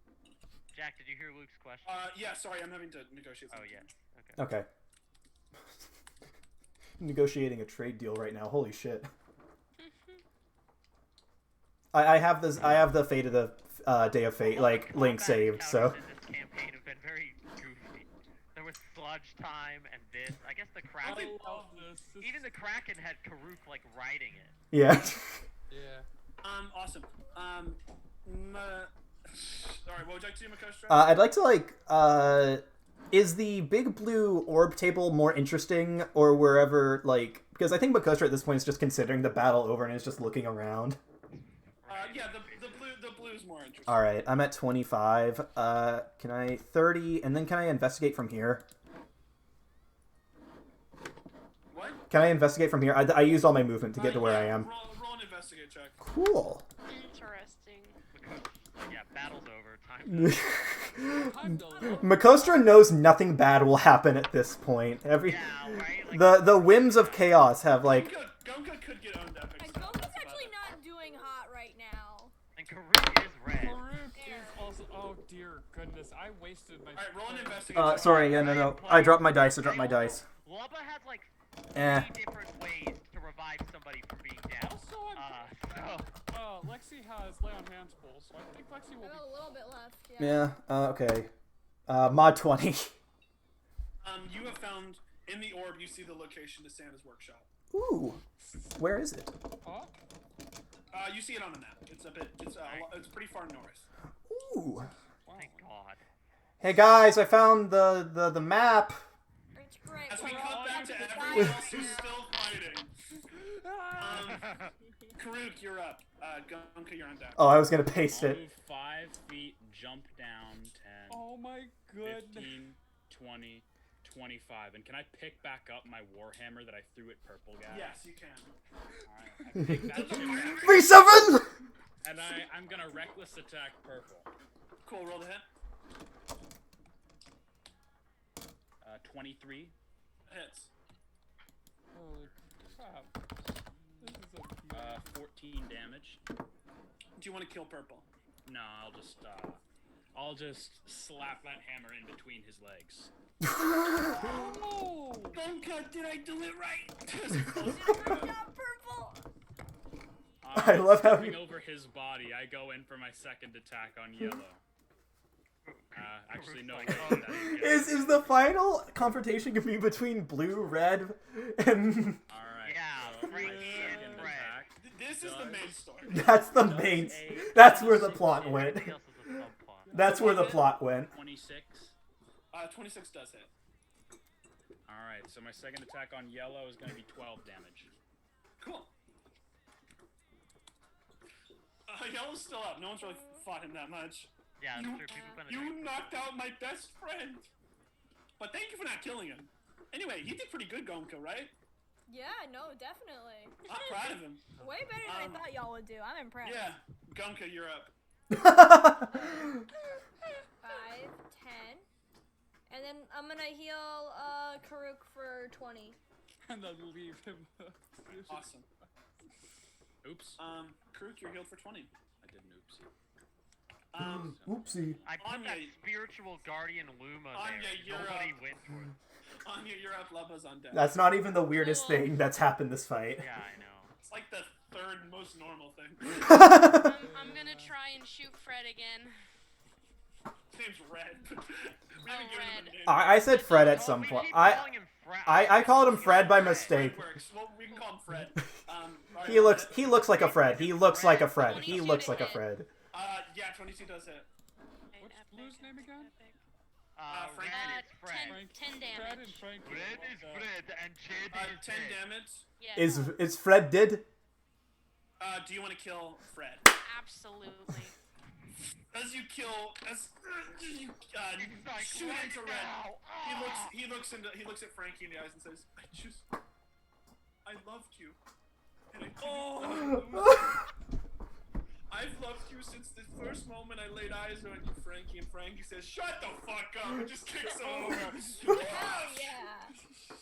Jack, did you hear Luke's question? Uh, yeah, sorry, I'm having to negotiate. oh something. yeah. Okay. Okay. Negotiating a trade deal right now. Holy shit. I, I have this. I have the fate of the uh, day of fate, All like the link combat saved. So encounters in this campaign have been very goofy. There was sludge time and this. I guess the I Oh, kraken. love this. Even the kraken had Karuk like riding it. yeah. Yeah. Um, awesome. Um, m- uh, sorry, what would you like to do, Makostra? Uh, I'd like to like. Uh, is the big blue orb table more interesting, or wherever like? Because I think Makostra at this point is just considering the battle over and is just looking around. Uh, Right? yeah, the, the blue the blue's more interesting. All right, I'm at 25. Uh, can I 30, and then can I investigate from here? What? Can I investigate from here? I, I used all my movement to get Uh, to where yeah, I am. Roll, roll an investigate check. Cool. Interesting. Because- yeah, battle's over. Time. I'm the love. Makostra knows nothing bad will happen at this point. Every yeah, right. Like, the the whims of chaos have like Gunka, Gunka could get owned up. And Goku's Uh, actually not doing hot right now. and Karuk is red. Farouk is also. Oh dear goodness! I wasted my. Alright, roll an investigate uh check. sorry, yeah, no no. I dropped my dice, I dropped my dice. Lubba has like Eh. three different ways to revive somebody from being down. Also, I'm. Uh, so Uh, Lexi has lay on hands full, so I think Lexi I've will got a little bit left. Yeah. Yeah, uh, okay. Uh mod 20. Um, you have found in the orb. You see the location to Santa's workshop. Ooh. Where is it? be. Huh? Uh, you see it on the map. It's a bit. It's uh, lo- it's pretty far north. Ooh. Wow. thank God. Hey guys, I found the the, the map. It's great. As we We're cut all back at to the everyone fire else who's still fighting, Ah! um, Karuk, you're up. Uh, Gunka, you're on deck. Oh, I was going to paste I'll it. move five feet, jump down 10, Oh my goodness. 15, 20, 25. And can I pick back up my Warhammer that I threw at Purple Guy? Yes, you can. Alright, I pick that shit up, V7. and I, I'm gonna reckless attack Purple. Cool. Roll the hit. Uh, 23. Hits. Holy crap. This is a Uh, 14 damage. Do you want to kill purple? No, I'll just, uh, I'll just slap that hammer in between his legs. Oh! Gunka, did I do it right? Good job, purple. Uh, I love how stepping you- over his body, I go in for my second attack on yellow. Uh, actually, no. Like, wait, oh, that Is is the final confrontation gonna be between blue, red, and All right. Yeah, so my Frank and second Fred. attack. this is the main story. that's the main. That's where the plot went. Everything else is a subplot. That's where the plot went. 26. Uh, 26 does hit. All right, so my second attack on yellow is going to be 12 damage. Cool. Uh, Yellow's still up. No one's really fought him that much. Yeah, You- it's true. People kind of. You knocked out my best friend. But thank you for not killing him. Anyway, he did pretty good, Gonka, right? Yeah, no, definitely. I'm proud of him. Way better than Um, I thought y'all would do. I'm impressed. Yeah, Gonka, you're up. Five, ten. And then I'm gonna heal uh Karuk for twenty. And then leave him. Awesome. Oops. Um, Karuk, you're healed for 20. I did an oopsie. Um, Oopsie. I put that Anya- spiritual guardian Luma Anya, there. you're Nobody up. went for it. Anya, you're up. Lava's on deck. That's not even the weirdest thing that's happened this fight. Yeah, I know. It's like the third most normal thing. I'm, I'm gonna try and shoot Fred again. His name's Red. we haven't Oh, given him Red. a name. I, I said Fred at Well, some we point. keep I calling him Fred. I I called him Fred by mistake. Fred works. Well, we can call him Fred. Um, alright, He looks Fred. he looks like a Fred. He looks like a Fred. He looks like a Fred. Uh, yeah, 22 does hit. What's Epic, Blue's name epic, again? epic. Uh, Frank- Red Uh, is Fred. Frank. Ten Fred and damage. Frank. Red is Fred and Jed Uh, is 10 dead. damage. Yeah. Is is Fred dead? Uh, do you want to kill Fred? absolutely. As you kill, as you uh, It's like, shoot right into Red, now. he looks. Ah! He looks into. He looks at Frankie in the eyes and says, "I just, I loved you, and I couldn't let you lose. I've loved you since the first moment I laid eyes on you, Frankie." And Frankie says, "Shut the fuck up!" and just kicks him over. Yeah.